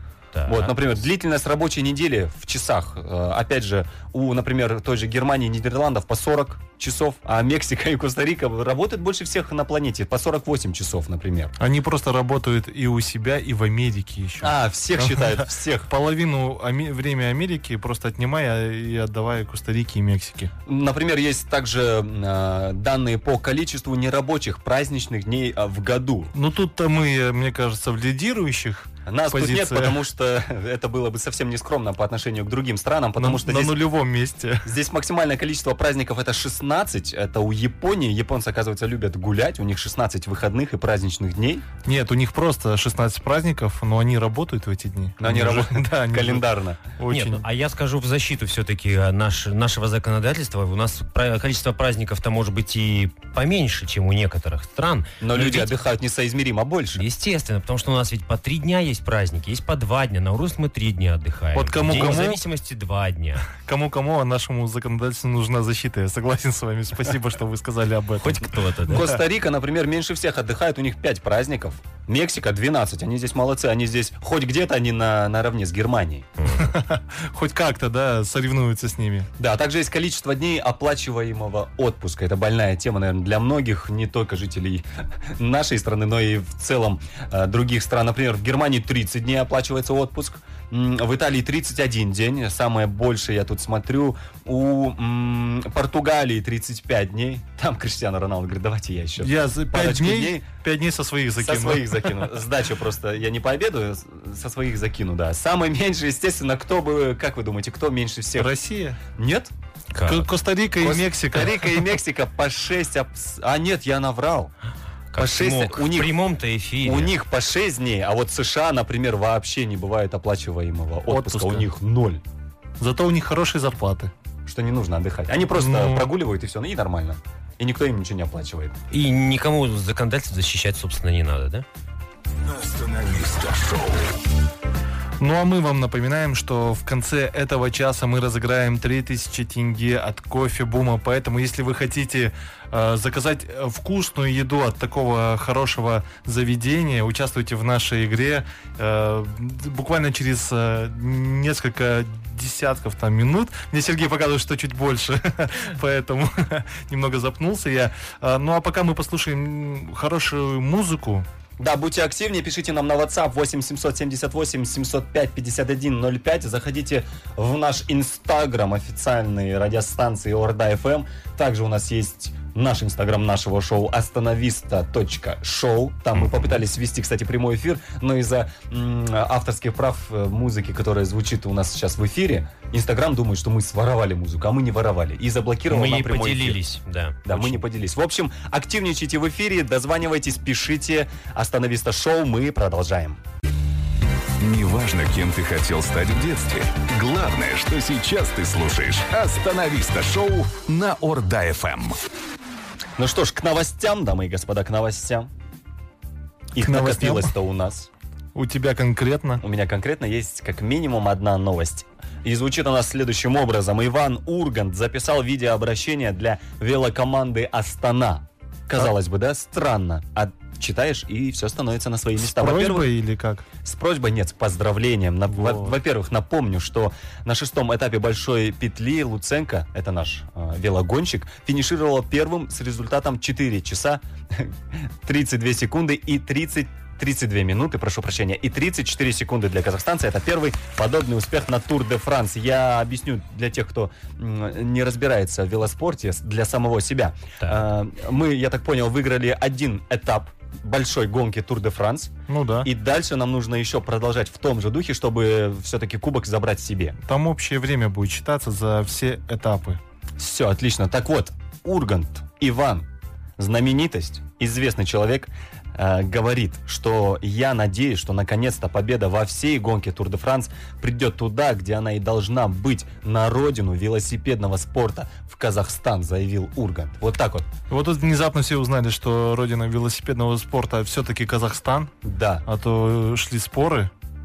Вот, например, длительность рабочей недели в часах. Э, Опять же, у, например, той же Германии и Нидерландов по 40 часов, а Мексика и Коста-Рика работают больше всех на планете, по 48 часов, например. Они просто работают и у себя, и в Америке еще. А, всех считают, всех. Половину Аме- время Америки просто отнимая и отдавая Коста-Рике и Мексике. Например, есть также э, данные по количеству нерабочих праздничных дней э, в году. Ну тут-то мы, мне кажется, в лидирующих. Нас тут нет, Позиция. потому что это было бы совсем нескромно по отношению к другим странам, потому на, что на здесь нулевом месте. Здесь максимальное количество праздников это 16. Это у Японии. Японцы, оказывается, любят гулять. У них 16 выходных и праздничных дней. Нет, у них просто 16 праздников, но они работают в эти дни. Но они же- работают да, они же календарно. Очень. Нет, ну, а я скажу в защиту все-таки наш, нашего законодательства. У нас пра- количество праздников-то может быть и поменьше, чем у некоторых стран. Но люди ведь- отдыхают несоизмеримо больше. Естественно, потому что у нас ведь по три дня есть праздники, есть по два дня. На Урус мы три дня отдыхаем. Вот кому-кому? День зависимости два дня. Кому-кому, а нашему законодательству нужна защита. Я согласен с вами. Спасибо, что вы сказали об этом. Хоть кто-то, да. Коста-Рика, например, меньше всех отдыхает, у них 5 праздников. Мексика 12, они здесь молодцы, они здесь хоть где-то они на, наравне с Германией. Хоть как-то, да, соревнуются с ними. Да, а также есть количество дней оплачиваемого отпуска. Это больная тема, наверное, для многих, не только жителей нашей страны, но и в целом э, других стран. Например, в Германии 30 дней оплачивается отпуск, М, в Италии 31 день, самое большее я тут смотрю. У м, Португалии 35 дней. Там Криштиану Роналду говорит, давайте я еще. Я за пять парочку дней, пять дней со своих закину. Со своих закину. Сдачу просто я не пообедаю, с- со своих закину, да. Самое меньше, естественно, кто бы, как вы думаете, кто меньше всех? Россия, Нет? Как? Ко- Коста-Рика и Мексика. Рика и Мексика по 6... А нет, я наврал. Как по шесть- смог. у В них- прямом-то эфире. У них по 6 дней, а вот США, например, вообще не бывает оплачиваемого отпуска. Отпуска. У них ноль. Зато у них хорошие зарплаты. Что не нужно отдыхать. Они просто Ну. прогуливают и все, и нормально. И никто им ничего не оплачивает. И никому законодательство защищать, собственно, не надо, да? Остановиста шоу. Ну а мы вам напоминаем, что в конце этого часа мы разыграем 3000 тенге от кофе Бума. Поэтому, если вы хотите э, заказать э, вкусную еду от такого хорошего заведения, участвуйте в нашей игре. Э, буквально через э, несколько десятков там минут. Мне Сергей показывает, что чуть больше, поэтому немного запнулся я. Э, Ну а пока мы послушаем м, хорошую музыку, Да, будьте активнее, пишите нам на WhatsApp 8 778 705 51 05. Заходите в наш Инстаграм официальной радиостанции Орда FM. Также у нас есть наш Инстаграм нашего шоу остановиста.шоу. Там мы попытались вести, кстати, прямой эфир, но из-за м, авторских прав э, музыки, которая звучит у нас сейчас в эфире, Инстаграм думает, что мы своровали музыку, а мы не воровали. И заблокировал Мы нам не Ну, прямой эфир. поделились, да. Да, мы Очень. не поделились. В общем, активничайте в эфире, дозванивайтесь, пишите. Остановиста шоу, мы продолжаем. Неважно, кем ты хотел стать в детстве. Главное, что сейчас ты слушаешь «Остановиста» шоу на Орда-ФМ. Ну что ж, к новостям, дамы и господа, к новостям. Их К новостям? накопилось-то у нас. у тебя конкретно. У меня конкретно есть как минимум одна новость. И звучит она следующим образом. Иван Ургант записал видеообращение для велокоманды «Астана». Казалось бы, да? Странно. А читаешь, и все становится на свои С места. Во-первых, просьбой или как? С просьбой нет, с поздравлением. На- во- Вот. Во-первых, напомню, что на шестом этапе большой петли Луценко, это наш э, велогонщик, финишировал первым с результатом 4 часа 32 секунды и 30 32 минуты, прошу прощения, и 34 секунды для казахстанца. Это первый подобный успех на Тур де Франс. Я объясню для тех, кто м, не разбирается в велоспорте, с- для самого себя. Э, Мы, я так понял, выиграли один этап большой гонки Тур де Франс. Ну да. И дальше нам нужно еще продолжать в том же духе, чтобы все-таки кубок забрать себе. Там общее время будет считаться за все этапы. Все, отлично. Так вот, Ургант, Иван, знаменитость, известный человек, э, говорит, что я надеюсь, что наконец-то победа во всей гонке Тур де Франс придет туда, где она и должна быть, на родину велосипедного спорта, в Казахстан, заявил Ургант. Вот так вот. И Вот тут внезапно все узнали, что родина велосипедного спорта все-таки Казахстан, Да. а то э, шли споры.